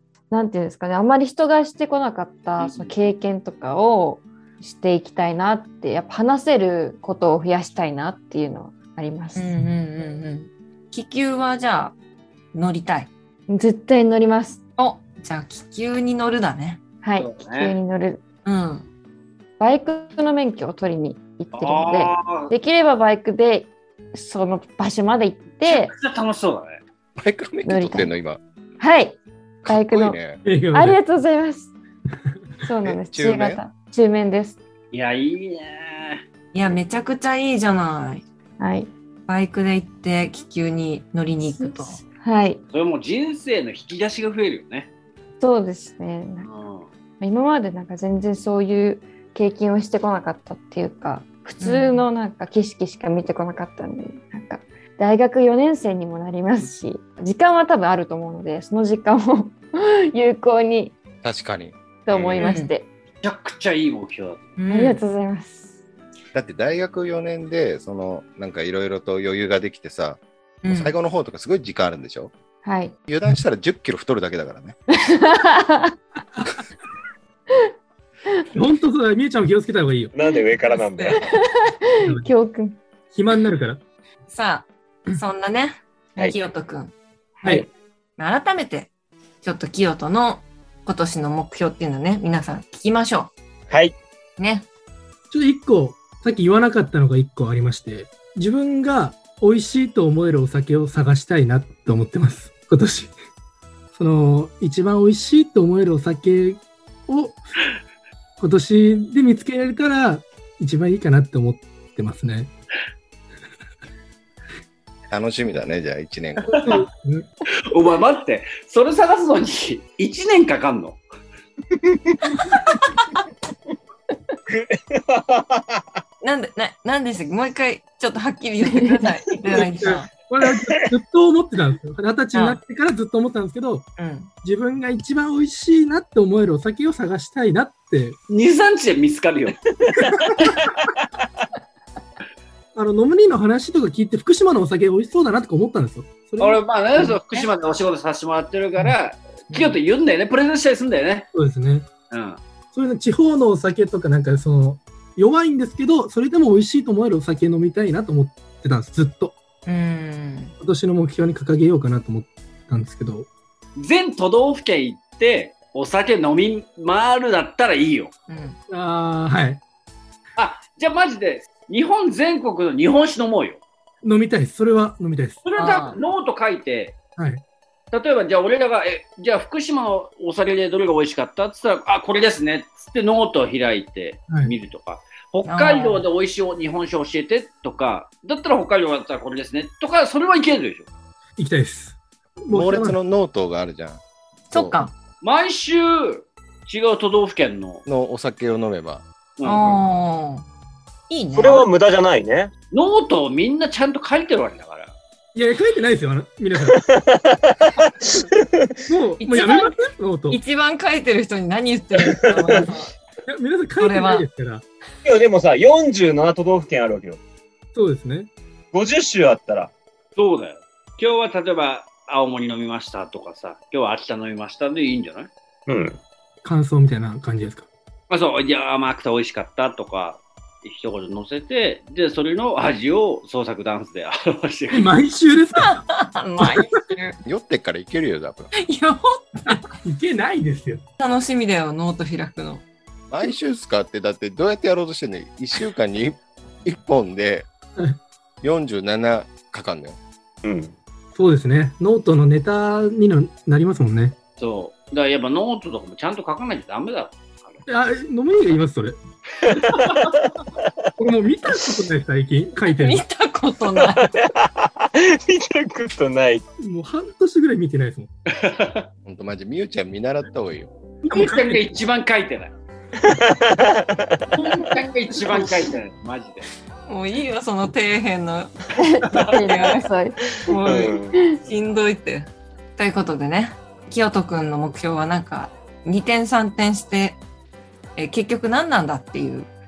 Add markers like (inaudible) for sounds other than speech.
なんていうんですかねあまり人がしてこなかっうたんその経験とかをしていきたいなってやっぱ話せることを増やしたいなっていうのはあります。うんうんうんうん。気球はじゃあ乗りたい。絶対乗ります。おじゃあ気球に乗るだね。はい、そう気だね球に乗る。うん。バイクの免許を取りに行ってるのあーで、できればバイクでその場所まで行っめ (laughs) て、ちゃくちゃ楽しそうだね。バイクの免許取ってんの今。はい、かっこいいバね。映画ありでがとうございます。そうなんです。え中中免型、中面です。いや、いいね。いや、めちゃくちゃいいじゃない。はい。バイクで行って気球に乗りに行 (laughs) くと。はい、それもう人生の引き出しが増えるよね。そうですね。うん今までなんか全然そういう経験をしてこなかったっていうか普通のなんか景色しか見てこなかったんで、なんか大学4年生にもなりますし時間は多分あると思うのでその時間を (laughs) 有効に確かに。と思いまして、めちゃくちゃいい目標だ。うんありがとうございます。だって大学4年で、その、なんかいろいろと余裕ができてさ、うん最後の方とかすごい時間あるんでしょはい、油断したら10キロ太るだけだからね。本当そうだ、みゆちゃんも気をつけた方がいいよ。なんで上からなんだよ。教訓 (laughs) 暇になるから。さあ、そんなね、はい清人くん。はい。改めて、ちょっと清人の今年の目標っていうのをね、皆さん聞きましょはい。う。ね。ちょっと一個、さっき言わなかったのが一個ありまして、自分が美味しいと思えるお酒を探したいなと思ってます、今年。 (laughs) その、一番美味しいと思えるお酒を、今年で見つけられたら、一番いいかなって思ってますね。楽しみだね、じゃあ1年後。 (laughs) (laughs) お前待って、それ探すのに1年かかんのなんで、な、なんでしたっけもう一回、ちょっとはっきり言ってください。 (laughs) 柳さこれはずっと思ってたんですよ。二十歳になってからずっと思ってたんですけん。うど、ん。自分が一番美味しいなって思えるお酒を探したいなって、 ?2、3日で見つかるよ。あの、ノムニの話とか聞いて、福島のお酒美味しそうだなとか思ったんですよ。それ (laughs) 俺、まあね、そう福島でお仕事させてもらってるから、企業と言うんだよね、プレゼンしたりするんだよね。そうですね。うん。そういうの地方のお酒とかなんかその弱いんですけどそれでも美味しいと思えるお酒飲みたいなと思ってたんですずっとうん。今年の目標に掲げようかなと思ったんですけど全都道府県行って、お酒飲み回るだったらいいよ。うん。ああはいあ、じゃあマジで、日本全国の日本酒飲もうよ。飲みたいですそれは飲みたいですそれは多分ノート書いて、はい例えばじゃあ俺らが、え、じゃあ福島のお酒でどれが美味しかったって言ったら、あ、これですね。っつってノートを開いてはい見るとか、北海道で美味しい日本酒教えてとか、だったら北海道だったらこれですね。とか、それはいけるでしょ。行きたいですもう猛烈のノートがあるじゃん。そっか。毎週違う都道府県の、のお酒を飲めば。うんノああ。いいね。それは無駄じゃないね。ートをみんなちゃんと書いてるわけだから。いや書いてないですよあの皆 (laughs) さんもう一番もうやめますノートい一番書いてる人に何言ってるんですか皆さんや皆さん書いてないですから (laughs) いや、でもさ、47都道府県あるわけよ。そうですね50州あったら。そうだよ。今日は例えば青森飲みましたとかさ、今日は秋田飲みましたでいいんじゃないうん。感想みたいな感じですかまあそう、いや、甘くて美味しかったとか、一言載せて、で、それの味を創作ダンスで表していく。毎週ですか (laughs) 毎酔ってっからいけるよ、多分。週。よいけないですよ楽しみだよ、ノート開くの。毎週使って、だってどうやってやろうとしてんの ?1 週間に1本 (laughs) でうん47かかんのよ。 (laughs) うん。そうですねノートのネタにのなりますもんねそう。だからやっぱノートとかもちゃんと書かないとダメだ。あ、飲みにがいます、それ。 (laughs) これもう見たことない、最近。書いてる見たことない。 (laughs) 見たことない。の。もう半年ぐらい見てないですもん。ほんとマジ、みゆちゃん見習った方がいいよ。みゆちゃんが一番書いてない。みゆちゃんが一番書いてない。マジで。もういいよ、その底辺の。いいねそうもう。うんしんどいって。ということでね、清人くんの目標はなんか、2点3点して、えー結局何なんだっていう